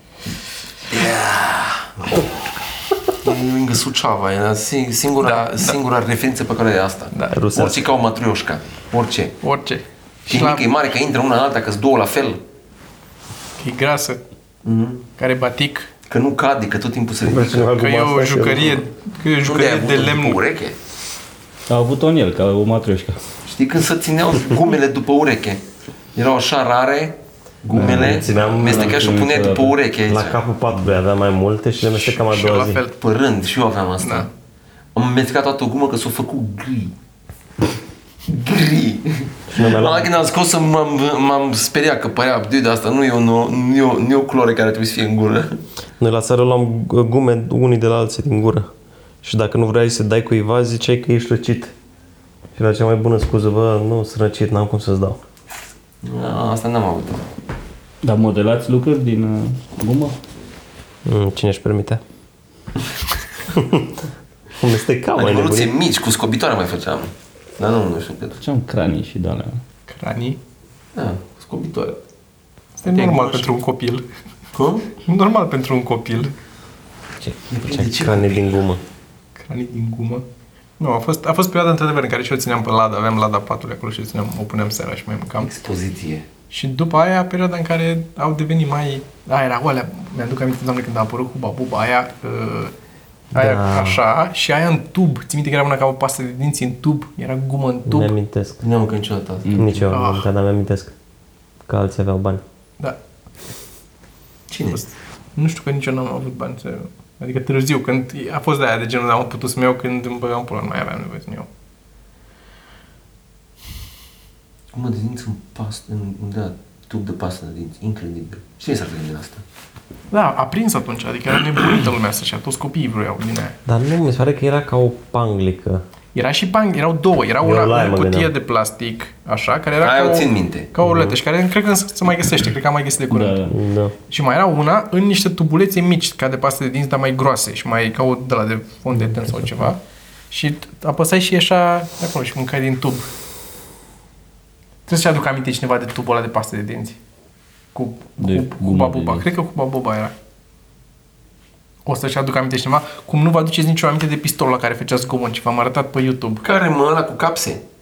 Da, E lângă Suceava, e la sing- singura, da, singura referință pe care e asta. Da. Rusească. Orice ca o matrioșca, orice. Orice. Și la... e mare că intră una în alta, că două la fel. e grasă, Mhm. care e batic, Că nu cade, că tot timpul se ridică. că e o jucărie, că e Unde o ai jucărie avut de după lemn. ureche? a avut-o în el, ca o matrioșcă. Știi când se țineau gumele după ureche? Erau așa rare, Da, gumele, țineam- mesteca și o țineam puneai niciodată. după ureche aici. La capul patului avea mai multe și le mestecam a Și eu doua la zi. fel. Pe rând, și eu aveam asta. Da. Am mestecat toată o gumă că s-a făcut gri. Gri. Și nu mi-a luat- La când am scos m-am, m-am speriat că părea, de asta nu e, o, nu, e o, nu e o culoare care trebuie să fie în gură. Noi la țară luam gu- gume unii de la alții din gură. Și dacă nu vrei să dai cuiva, ziceai că ești răcit. Și era cea mai bună scuză, bă, nu sunt răcit, n-am cum să-ți dau. Da. A, asta n-am avut. Dar modelați lucruri din uh, gumă? Mm, Cine își permite? Cum este ca mai Animăluțe nebunit? Adică mici, cu scobitoare mai făceam. Dar nu, nu știu cât. Făceam cranii și de alea. Cranii. Da, cu scobitoare. Este normal pentru un copil. Cum? Normal pentru un copil. Ce? de Ce ce crane din gumă? Cranii din gumă. Nu, a fost, a fost perioada într-adevăr în care și eu țineam pe lada, aveam lada patului acolo și o țineam, o puneam seara și mai mâncam. Expoziție. Și după aia, perioada în care au devenit mai... A, era o alea, mi-aduc aminte, doamne, când a apărut cu babuba aia, uh, aia Da. așa, și aia în tub. Ți minte că era una ca o pastă de dinți în tub? Era gumă în tub. Mi-amintesc. Nu am încă niciodată asta. Nici eu nu Ah. am mâncat, dar mi-amintesc. Că alții aveau bani. Da. Cine? Nu știu că nici eu n-am avut bani să... Adică târziu, când a fost de aia de genul, am putut să-mi iau când îmi băgam pula, nu mai aveam nevoie să-mi iau. Mă, de dinți în pastă, în, în da, tub de pastă de dinți. Incredibil. Cine s-ar gândi la asta? Da, a prins atunci, adică era nebunită lumea să-și ia, toți copiii vreau din aia. Dar nu, mi se pare că era ca o panglică. Era și bang, erau două. Era Eu la una aia în mă cutie gândeam. de plastic, așa, care era Aia ca o țin minte. Ca o ruletă și care cred că se mai găsește, cred că am mai găsit de curând. Da. Da. Și mai era una în niște tubulețe mici, ca de paste de dinți, dar mai groase și mai ca o de la de fond de ten sau ceva. Și t- apăsai și ieșa de acolo și mâncai din tub. Trebuie să-și aduc aminte cineva de tubul ăla de paste de dinți. Cu, De cu, cu gumă de babuba. dinți. Cred că cu babuba era. O să-și aduc aminte cineva, cum nu vă aduceți nicio aminte de pistolul la care făcea zgomot și v-am arătat pe YouTube. Care mă, ăla cu capse?